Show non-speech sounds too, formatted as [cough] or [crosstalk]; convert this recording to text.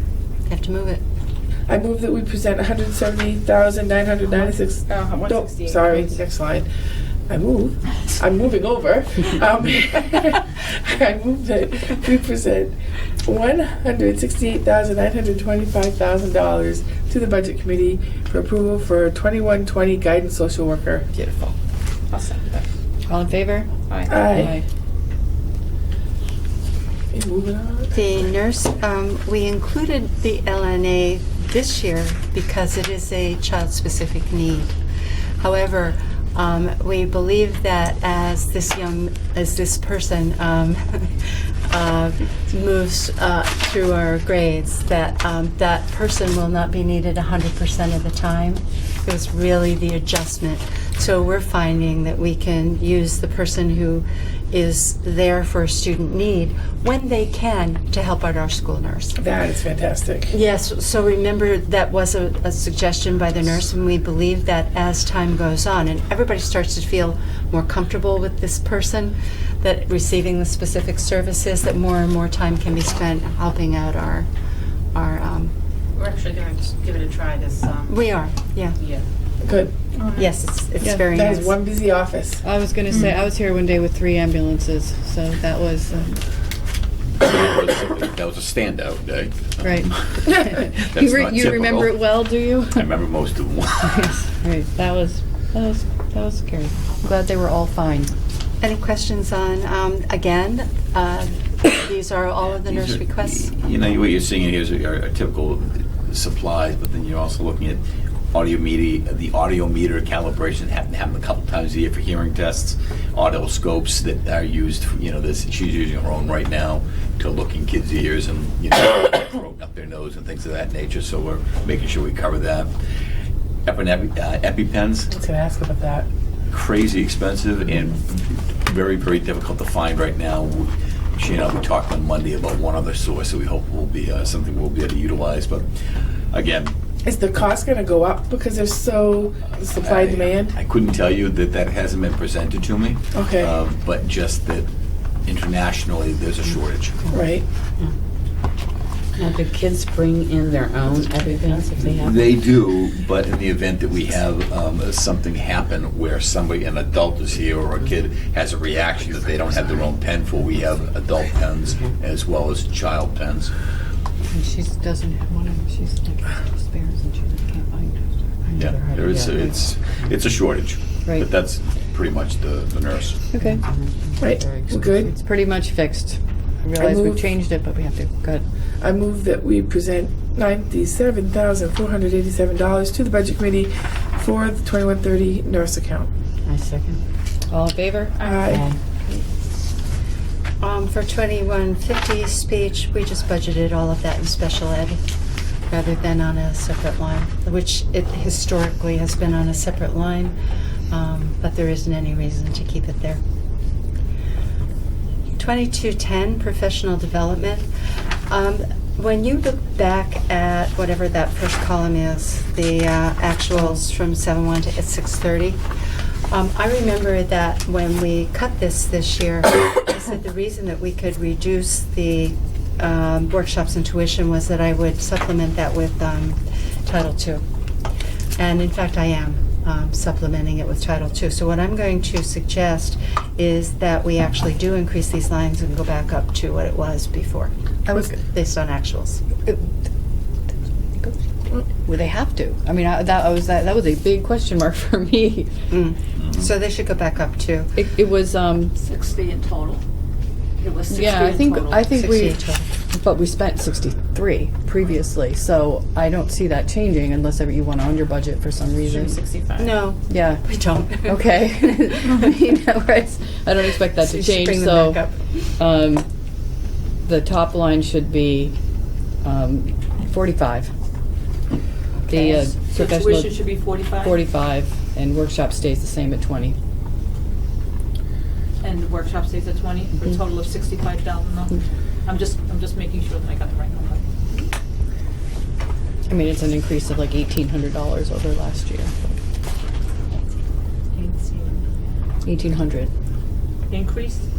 Have to move it. I move that we present $178,996. Oh, Uh, No, 168. sorry, next slide. I move, I'm moving [laughs] over. Um, [laughs] Um, I move that we present $168,925,000 to the Budget Committee for approval for 2120 Guidance Social Worker. Beautiful. I'll second that. [laughs] All in favor? Aye. Aye. Okay, Moving on. The nurse, um, we included the LNA this year because it is a child-specific need. However, um, we believe that as this young, as this person um, [laughs] uh, moves uh, through our grades, that um, that person will not be needed 100% of the time. It was really the adjustment. So we're finding that we can use the person who is there for a student need when they can to help out our school nurse. That is fantastic. Yes, so remember that was a, a suggestion by the nurse, and we believe that as time goes on and everybody starts to feel more comfortable with this person, that receiving the specific services, that more and more time can be spent helping out our, our, um, We're actually gonna just give it a try this, um, we are, yeah. year. Good. Oh, Yes, it's, it's Yeah, very That nice. is one busy office. I was gonna say, I was here one day with three ambulances, so that was, um, add. That was a standout day. [laughs] right. That's You re- not You remember it typical. well, [laughs] do you? [laughs] I remember most of them. Yes, right, that was, that was, that was scary. I'm Glad they were all fine. Any questions on, um, again, uh, these are all of the nurse These are- requests? You know, what you're seeing here is are are typical supplies, but then you're also looking at audio media, the audio meter calibration happened, happened a couple times a year for hearing tests, audio scopes that are used, you know, this, she's using her own right now to look in kids' ears and, you know, probe up their nose and things of that nature, so we're making sure we cover that. Epinepi- uh, EpiPens, I was gonna ask about that. crazy expensive and very, very difficult to find right now. She and I, we talked on Monday about one other source that we hope will be, uh, something we'll be able to utilize, but again. Is the cost going to go up because there's so supply Uh, I- and demand? I couldn't tell you that that hasn't been presented to me. Okay. uh, But just that internationally, there's a shortage. Right. Now, do kids bring in their own EpiPens if they have? They do, but in the event that we have um, something happen where somebody, an adult is here or a kid has a reaction that they don't have their own pen for, we have adult pens as well as child pens. And she doesn't have one, and she's like, spares, and she can't find it. Yeah, there is, it's, it's a shortage, Right. but that's pretty much the, the nurse. Okay, Right. We're good. it's pretty much fixed. I realize move- we've changed it, but we have to, good. I move that we present ninety-seven thousand four hundred eighty-seven dollars to the budget committee for the twenty-one thirty nurse account. I second. All in favor? Aye. Um, for 2150 speech, we just budgeted all of that in special ed rather than on a separate line, which it historically has been on a separate line, um, but there isn't any reason to keep it there. 2210, professional development. Um, When you look back at whatever that first column is, the uh, actuals from 7/1 to 6/30, um, I remember that when we cut this this year, I said the reason that we could reduce the um, workshops and tuition was that I would supplement that with um, Title II. And in fact, I am um, supplementing it with Title II. So what I'm going to suggest is that we actually do increase these lines and go back up to what it was before, I was, based on actuals. well, they have to. I mean, I, that I was, that that was a big question mark [laughs] for me. Mm. So they should go back up to It, it was, um, 60 in total. It was 60 in yeah, total. I think, I think we, 68. but we spent sixty-three previously, so I don't see that changing unless ever you want to under budget for some reason. Sixty-five. No, Yeah, we don't. okay. [laughs] [laughs] I mean, right, I don't expect that to You should change, bring them so. back up. Um, the top line should be, um, forty-five. The uh, So professional, tuition should be 45? forty-five, and workshop stays the same at twenty. And the workshop stays at 20, for Mm-hmm. a total of 65,000 though? I'm just, I'm just making sure that I got the right number. I mean, it's an increase of like eighteen hundred dollars over last year. Eighteen hundred. Increase?